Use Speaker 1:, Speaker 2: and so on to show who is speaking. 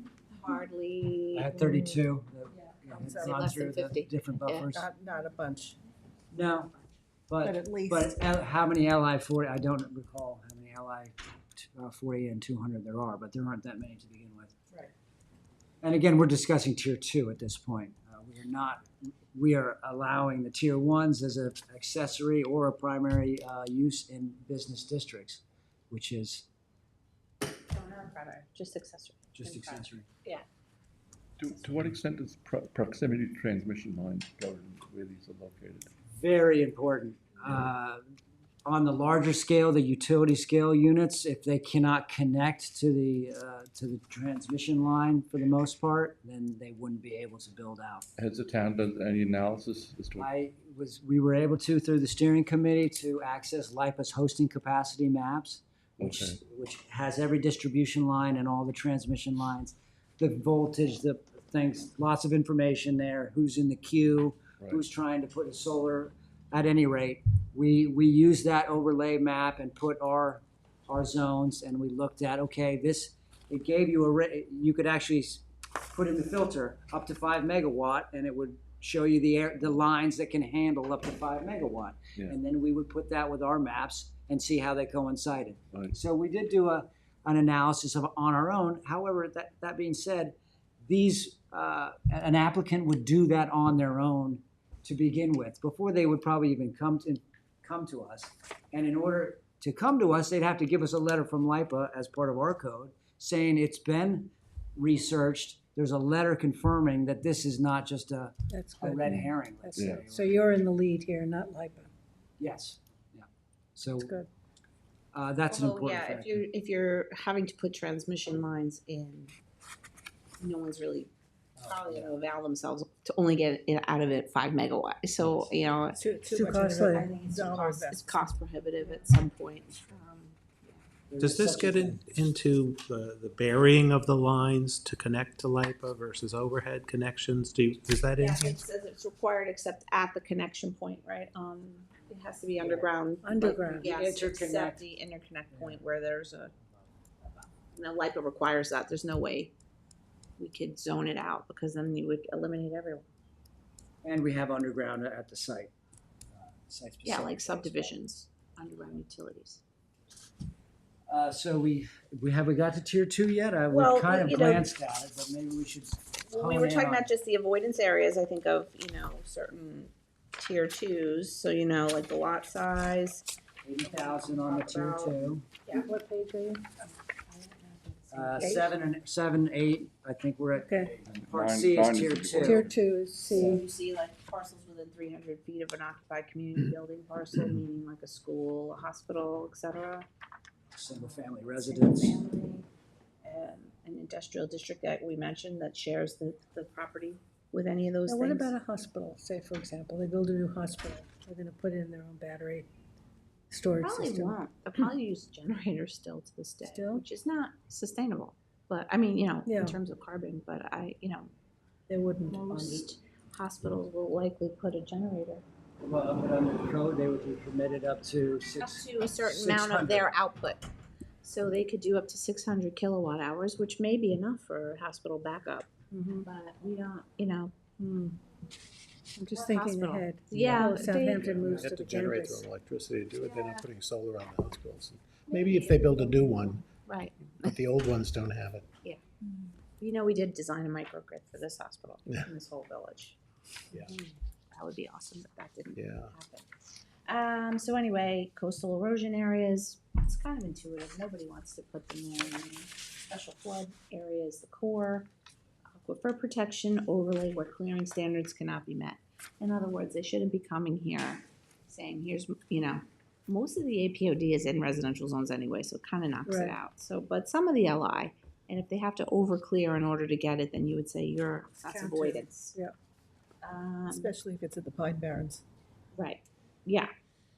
Speaker 1: Hardly.
Speaker 2: I had thirty-two. that- yeah, had
Speaker 3: So
Speaker 2: gone
Speaker 1: less than
Speaker 2: through the
Speaker 1: 50.
Speaker 2: Different buffers.
Speaker 3: Not, not a bunch,
Speaker 2: No,
Speaker 3: but
Speaker 2: but,
Speaker 3: at least,
Speaker 2: but L- how many LI forty, I don't recall how many LI t- uh, forty and two hundred there are, but there aren't that many to begin with.
Speaker 3: Right.
Speaker 2: And again, we're discussing tier two at this point. Uh, we are not, we are allowing the tier ones as a accessory or a primary, uh, use in business districts, which is
Speaker 1: Just accessory.
Speaker 2: just
Speaker 1: In fact.
Speaker 2: accessory.
Speaker 4: To, to what extent is pro- proximity to transmission lines governed where these are located?
Speaker 2: very important. Uh, On the larger scale, the utility scale units, if they cannot connect to the, uh, to the transmission line for the most part, then they wouldn't be able to build out.
Speaker 4: Has the town done any analysis as to,
Speaker 2: I was, we were able to, through the steering committee, to access LIPA's hosting capacity maps, which,
Speaker 4: Okay.
Speaker 2: which has every distribution line and all the transmission lines, the voltage, the things, lots of information there, who's in the queue,
Speaker 4: Right.
Speaker 2: who's trying to put a solar, at any rate. We, we used that overlay map and put our, our zones, and we looked at, okay, this, it gave you a, ra- you could actually s- put in the filter up to five megawatt, and it would show you the air, the lines that can handle up to five megawatt.
Speaker 4: Yeah.
Speaker 2: And then we would put that with our maps and see how they coincided.
Speaker 4: Right.
Speaker 2: So we did do a, an analysis of, on our own. However, that, that being said, these, uh, an applicant would do that on their own to begin with, before they would probably even come to, come to us. And in order to come to us, they'd have to give us a letter from LIPA as part of our code, saying it's been researched. There's a letter confirming that this is not just a,
Speaker 5: That's
Speaker 2: a
Speaker 5: good.
Speaker 2: red herring. let's
Speaker 5: That's
Speaker 2: say,
Speaker 4: Yeah.
Speaker 5: good.
Speaker 2: or-
Speaker 5: So you're in the lead here, not LIPA.
Speaker 2: Yes, yeah. So,
Speaker 5: That's good.
Speaker 2: uh, that's an
Speaker 1: Although,
Speaker 2: important
Speaker 1: yeah, if
Speaker 2: factor.
Speaker 1: you're, if you're having to put transmission lines in, no one's really
Speaker 2: Oh,
Speaker 1: probably gonna avail themselves to only get it out of it five megawatt. So, you know,
Speaker 3: too,
Speaker 5: too
Speaker 3: too much.
Speaker 5: costly.
Speaker 1: I think it's
Speaker 3: Dollar
Speaker 1: cost, it's
Speaker 3: investment.
Speaker 1: cost prohibitive at some point. Um,
Speaker 2: There's
Speaker 6: Does this
Speaker 2: such a
Speaker 6: get in,
Speaker 2: thing.
Speaker 6: into the, the burying of the lines to connect to LIPA versus overhead connections? Do, you- is that in?
Speaker 1: Yeah,
Speaker 6: here?
Speaker 1: it says it's required except at the connection point, right? Um, it has to be underground. like,
Speaker 5: Underground.
Speaker 1: Yes,
Speaker 2: Interconnect.
Speaker 1: except the interconnect point where there's a, no, LIPA requires that. There's no way we could zone it out because then you would eliminate everyone.
Speaker 2: And we have underground at the site. uh, site-specific
Speaker 1: Yeah, like
Speaker 2: as well.
Speaker 1: subdivisions, underground utilities.
Speaker 2: Uh, so we, we, have we got to tier two yet? I, we
Speaker 1: Well,
Speaker 2: kind of
Speaker 1: you know-
Speaker 2: glanced at it, but maybe we should.
Speaker 1: Well, we
Speaker 2: hone
Speaker 1: were
Speaker 2: in
Speaker 1: talking
Speaker 2: on-
Speaker 1: about just the avoidance areas, I think of, you know, certain tier twos, so you know, like the lot size.
Speaker 2: Eighty thousand on the tier
Speaker 1: About-
Speaker 2: two,
Speaker 5: What page are you?
Speaker 2: uh, seven and, seven, eight, I think we're at,
Speaker 5: Okay.
Speaker 2: part
Speaker 4: Mine-
Speaker 2: C
Speaker 4: mine
Speaker 2: is
Speaker 4: is
Speaker 2: tier
Speaker 4: the
Speaker 2: two.
Speaker 5: Tier two is C.
Speaker 1: You see like parcels within three hundred feet of an occupied community building parcel, meaning like a school, a hospital, et cetera.
Speaker 2: Single family residence,
Speaker 1: Single-family, um, An industrial district that we mentioned that shares the, the property with any of those
Speaker 5: Now, what
Speaker 1: things.
Speaker 5: about a hospital? Say, for example, they build a new hospital, they're gonna put in their own battery storage
Speaker 1: Probably
Speaker 5: system.
Speaker 1: won't, they'll probably use generators still to this day,
Speaker 5: Still?
Speaker 1: which is not sustainable. But, I mean, you know,
Speaker 5: Yeah.
Speaker 1: in terms of carbon, but I, you know,
Speaker 5: They wouldn't. on the-
Speaker 1: most hospitals will likely put a generator.
Speaker 2: well, but under the code, they would be permitted up to
Speaker 1: Up
Speaker 2: six.
Speaker 1: to a certain amount of
Speaker 2: 600.
Speaker 1: their output. So they could do up to six hundred kilowatt hours, which may be enough for hospital backup,
Speaker 5: Mhm.
Speaker 1: but we don't, you know,
Speaker 5: Hmm. I'm just
Speaker 1: Or
Speaker 5: thinking
Speaker 1: hospital.
Speaker 5: ahead.
Speaker 1: Yeah,
Speaker 5: Well,
Speaker 1: they-
Speaker 5: Southampton moves to the
Speaker 6: generate
Speaker 5: campus.
Speaker 6: electricity to do
Speaker 1: it, they're not Yeah.
Speaker 6: putting solar on the hospitals. Maybe if they build a new one,
Speaker 1: right.
Speaker 6: but the old ones don't have it.
Speaker 1: You know, we did design a microgrid for this hospital
Speaker 6: Yeah.
Speaker 1: in this whole village. Mm,
Speaker 6: Yeah.
Speaker 1: That would be awesome, but that didn't
Speaker 6: Yeah.
Speaker 1: happen. Um, so anyway, coastal erosion areas, it's kind of intuitive, nobody wants to put them in. Special flood areas, the core, aquifer protection overlay where clearing standards cannot be met. In other words, they shouldn't be coming here saying, here's, you know, most of the APOD is in residential zones anyway, so it kind of knocks it
Speaker 5: Right.
Speaker 1: out. So, but some of the LI, and if they have to overclear in order to get it, then you would say you're, that's
Speaker 5: Counted.
Speaker 1: avoidance.
Speaker 5: Yep.
Speaker 1: Um,
Speaker 3: especially if it's in the Pine Barrens.
Speaker 1: Right, yeah.